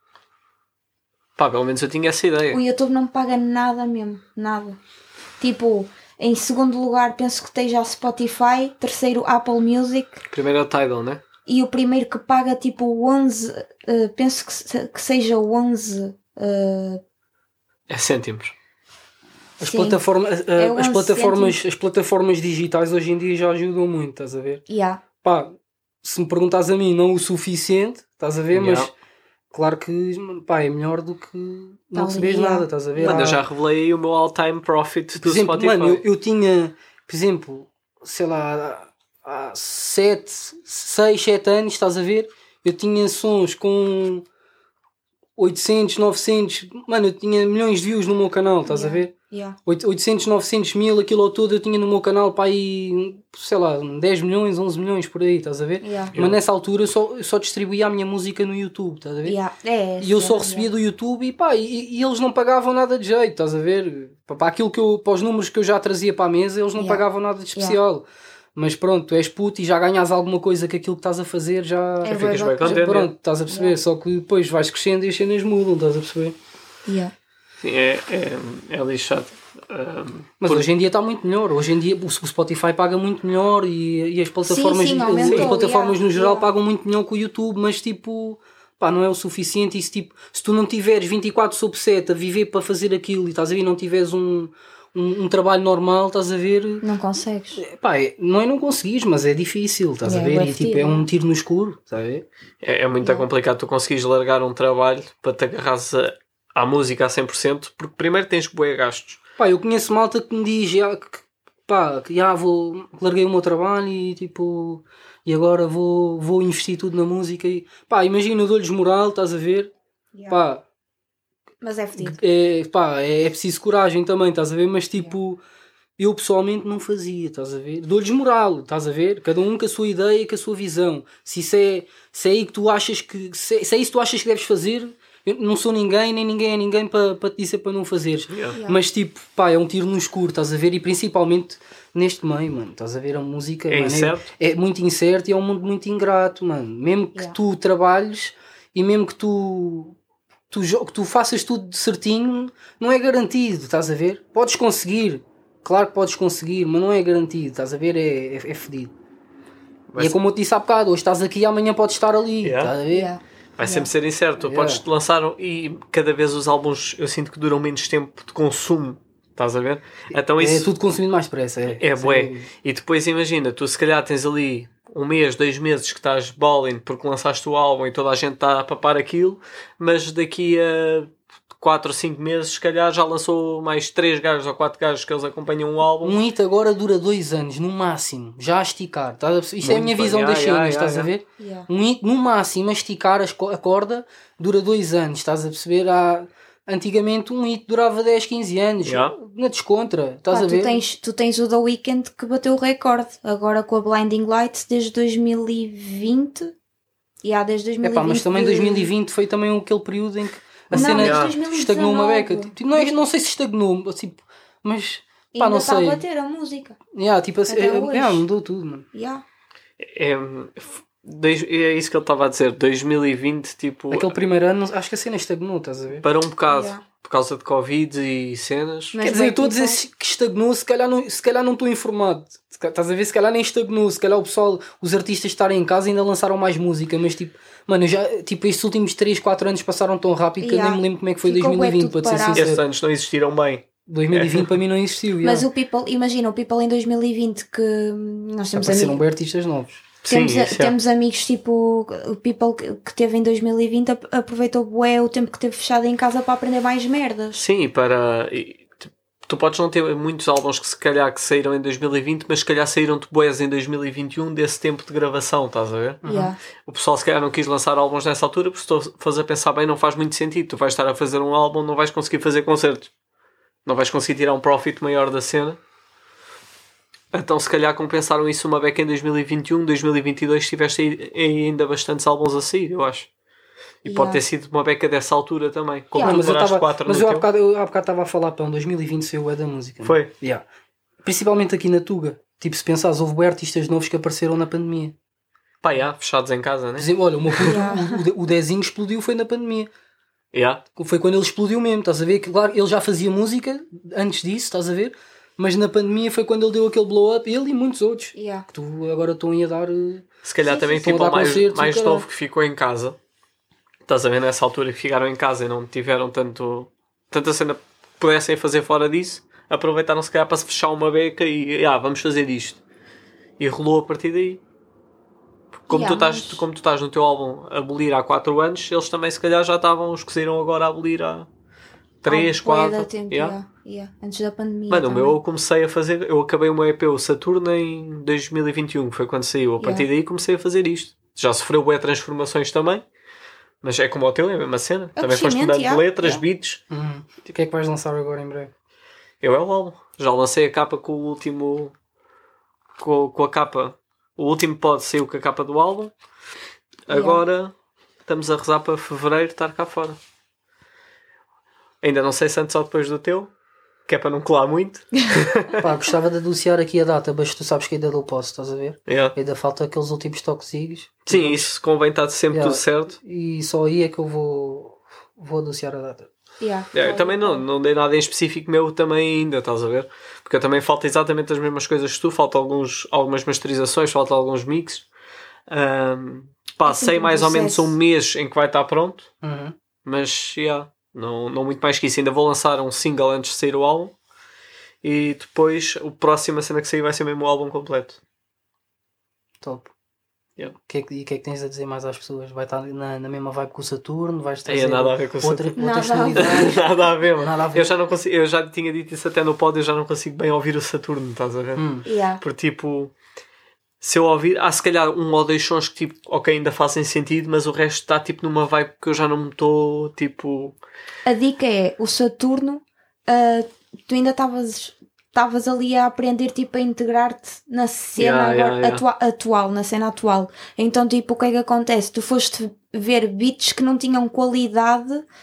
Pá, pelo menos eu tinha essa ideia. O YouTube não paga nada mesmo, nada. Tipo, em segundo lugar penso que esteja a Spotify, terceiro Apple Music. Primeiro é o Tidal, né? e o primeiro que paga tipo 11, eh, penso que, se- que seja 11. eh, É cêntimos. As, Sim. plataformas, a- a- É um as, plataformas, as plataformas digitais hoje em dia já ajudam muito, estás a ver? yeah. Pá, se me perguntas a mim, não o suficiente, estás a ver? Mas Yeah. claro que mano, pá, é melhor do que não Tal receberes dia. nada, estás a ver? Ah. Mano, Há- eu já revelei aí o meu all-time profit por do exemplo, Spotify. mano, eu, eu tinha, por exemplo, sei lá, há 7, 6, 7 anos, estás a ver? Eu tinha sons com 800, 900, mano, eu tinha milhões de views no meu canal, estás a ver? Yeah. Oito- 800, 900 mil, aquilo ao todo eu tinha no meu canal para aí, sei lá, 10 milhões, 11 milhões por aí, estás a ver? Yeah. Mas nessa altura eu só, eu só distribuía a minha música no YouTube, estás a ver? Yeah. É, E eu só yeah, recebia do YouTube e pá, e, e eles não pagavam nada de jeito, estás a ver? Pa- Para aquilo que eu, para os números que eu já trazia para a mesa, eles não Yeah. pagavam nada de Yeah. especial. Mas pronto, tu és puto e já ganhas alguma coisa que aquilo que estás a fazer já. É ficas verdade. bem já- contente. pronto, estás a perceber? Só que depois vais crescendo e as cenas mudam, estás a perceber? Yeah. Sim, é, é, é lixado. Ah, Ahm, Mas hoje em dia está muito melhor. Hoje em dia o o Spotify paga muito melhor e, e as plataformas, sim, aumentou, as plataformas yeah, no geral yeah. pagam muito melhor que o YouTube, mas tipo, pá, não é o suficiente. Isso, tipo, se tu não tiveres 24 sobre 7 a viver para fazer aquilo e estás a ver, não tiveres um, um, um trabalho normal, estás a ver, Não consegues. pá, é- não é não conseguires, mas é difícil, estás Yeah, a ver? bué E tipo, fedido, é um não. tiro no escuro, estás a ver? É, é muito complicado tu conseguires largar um trabalho para te agarrares a- à música a 100%, porque primeiro tens bué gastos. Pá, eu conheço malta que me diz já, que, pá, que já vou, larguei o meu trabalho e tipo, e agora vou, vou investir tudo na música e pá, imagina, eu dou-lhes moral, estás a ver? Yeah. Pá, Mas é fedido. é, pá, é, é preciso coragem também, estás a ver? Mas tipo, eu pessoalmente não fazia, estás a ver? Dou-lhes moral, estás a ver? Cada um com a sua ideia e com a sua visão. Se isso é, se é aí que tu achas que. Se, é- se é isso que tu achas que deves fazer, eu não sou ninguém, nem ninguém é ninguém para para te dizer para não fazeres. Yeah. Mas tipo, pá, é um tiro no escuro, estás a ver? E principalmente neste meio, mano, estás a ver? A música É mano, incerto. é, é muito incerto e é um mundo muito ingrato, mano. Mesmo que Yeah. tu trabalhes e mesmo que tu, tu, jo- que tu faças tudo de certinho, não é garantido, estás a ver? Podes conseguir, claro que podes conseguir, mas não é garantido, estás a ver? É, é, é fedido. Vai, E é como eu te disse há bocado, hoje estás aqui e amanhã podes estar ali, Yeah. estás a ver? Yeah. vai sempre ser incerto. Tu Yeah. Podes te lançar um- e cada vez os álbuns eu sinto que duram menos tempo de consumo. Estás a ver? Então É isso tudo consumido mais depressa. É, É Sem bué. dúvida. E depois imagina, tu se calhar tens ali um mês, dois meses que estás balling porque lançaste o álbum e toda a gente está a papar aquilo, mas daqui a 4 ou 5 meses se calhar já lançou mais 3 gajos ou 4 gajos que eles acompanham o álbum. Um hit agora dura dois anos, no máximo, já a esticar. Estás a perceber? Isto é a Muito minha bem, visão já, das já, cenas, já, estás já. a ver? Yeah. Um hit, no máximo, a esticar as co- a corda dura dois anos, estás a perceber? Há- Antigamente um hit durava 10, 15 anos, Já. na descontra, estás Pá, a ver? tu, tens, tu tens o The Weeknd que bateu o recorde agora com a Blinding Lights desde 2020 e há desde 2020. É pá, mas também de- 2020 foi também um, aquele período em que a Não, cena desde Já. 2019. estagnou uma beca. Tipo, não, é- não sei se estagnou, mas, tipo, mas pá, Ainda não está sei. a bater a música. yeah, tipo, assim, Até é- hoje. yeah, mudou tudo, mano. Yeah. É, dois- é isso que ele estava a dizer, 2020, tipo, Aquele primeiro ano, acho que a cena estagnou, estás a ver? para um bocado, Yeah. por causa de Covid e cenas. Mas Quer dizer, bem, todos tipo, esses que estagnou, se calhar não se calhar não estou informado. Se ca- Estás a ver? Se calhar nem estagnou. Se calhar o pessoal, os artistas estarem em casa ainda lançaram mais música. Mas tipo, mano, eu já, tipo, estes últimos 3, 4 anos passaram tão rápido que eu Yeah. nem me lembro como é que foi Ficou bué 2020, tudo para te ser parado. Esses sincero. anos não existiram bem. É. 2020 para mim não existiu. Mas yeah. o People, imagina, o People em 2020 que hum, nós temos Apareceram amigos. bem artistas novos. Temos, Sim, isso é. temos amigos tipo o People que- que teve em 2020 ap- aproveitou bué o tempo que teve fechado em casa para aprender mais merdas. Sim, e para. e tu- Tu podes não ter muitos álbuns que se calhar que saíram em 2020, mas se calhar saíram-te boés em 2021 desse tempo de gravação, estás a ver? Uhum. Yeah. O pessoal se calhar não quis lançar álbuns nessa altura, porque se tu fores a pensar bem, não faz muito sentido. Tu vais estar a fazer um álbum, não vais conseguir fazer concertos. Não vais conseguir tirar um profit maior da cena. Então se calhar compensaram isso uma beca em 2021, 2022 tiveste aí- aí ainda bastantes álbuns a sair, eu acho. E Yeah. pode ter sido uma beca dessa altura também. Como Yeah. tu Não, mas eu, demoraste tava, quatro mas no eu há teu. bocado eu há bocado estava a falar, pão, 2020 saiu é da música. mano. Foi. Yeah. Principalmente aqui na Tuga. Tipo, se pensares, houve bué artistas novos que apareceram na pandemia. Pá, já, fechados em casa, Por né? exemplo, olha, o, meu puto, Yeah. o, o de- o Dezinho explodiu foi na pandemia. Já. Foi quando ele explodiu mesmo, estás a ver? Que, claro, ele já fazia música antes disso, estás a ver? Mas na pandemia foi quando ele deu aquele blow up, ele e muitos outros. Yeah. Que tu agora estão aí a dar. eh, Se calhar Sim, também, sim, sim. tipo, Estão a o dar mais, concertos, mais o caralho. novo que ficou em casa. Estás a ver nessa altura que ficaram em casa e não tiveram tanto, tanta cena que pudessem fazer fora disso. Aproveitaram se calhar para se fechar uma beca e ah, vamos fazer isto. E rolou a partir daí. Porque Como, Ya, tu estás, mas- tu- como tu estás no teu álbum a abolir há 4 anos, eles também se calhar já estavam, os que saíram agora a abolir há Há 3, um bué de 4. tempo, Ya. yeah, yeah. Antes da pandemia. Mano, o também. meu eu comecei a fazer. Eu acabei o meu EP, o Saturno, em 2021, que um, foi quando saiu. A partir Yeah. daí comecei a fazer isto. já sofreu bué transformações também, mas é como o teu, é a mesma cena. É o também foste crescimento, mudando de yeah, letras, yeah. beats. Uhum. O que é que vais lançar agora em breve? Eu é o álbum. Já lancei a capa com o último. Com, com a capa. O último pod saiu com a capa do álbum. Agora estamos a rezar para fevereiro estar cá fora. Ainda não sei se antes ou depois do teu, que é para não colar muito. Pá, gostava de anunciar aqui a data, mas tu sabes que ainda não posso, estás a ver? Yeah. Ainda falta aqueles últimos toquezinhos Sim, isso convém estar sempre Yeah. tudo certo. e só aí é que eu vou, vou anunciar a data. Yeah. É, eu também não, não dei nada em específico meu também ainda, estás a ver? Porque eu também falta exatamente as mesmas coisas que tu, falta alguns, algumas masterizações, falta alguns mixes. Ahm, pá, É sempre sei um mais ou menos um processo. mês em que vai estar pronto, Uhum. mas yeah, não, não muito mais que isso. Ainda vou lançar um single antes de sair o álbum e depois o próximo cena que sair vai ser mesmo o álbum completo. Top. Yeah. Que é que- e o que é que tens a dizer mais às pessoas? Vai estar na, na mesma vibe que o Saturno? Vais Aí trazer é nada a ver com o outra, Saturno. outras Nada a ver. novidades? Nada a ver, mano. Nada a ver. Eu já, não consigo, eu já tinha dito isso até no pod, eu já não consigo bem ouvir o Saturno, estás a ver? Hum. Yeah. Por tipo, se eu ouvir, há se calhar um ou dois sons que tipo, ok, ainda fazem sentido, mas o resto está tipo numa vibe que eu já não me estou tipo. A dica é, o Saturno, ah, tu ainda estavas estavas ali a aprender tipo a integrar-te na cena Yeah, agora- yeah, yeah. atua- atual, na cena atual. Então tipo, o que é que acontece? Tu foste ver beats que não tinham qualidade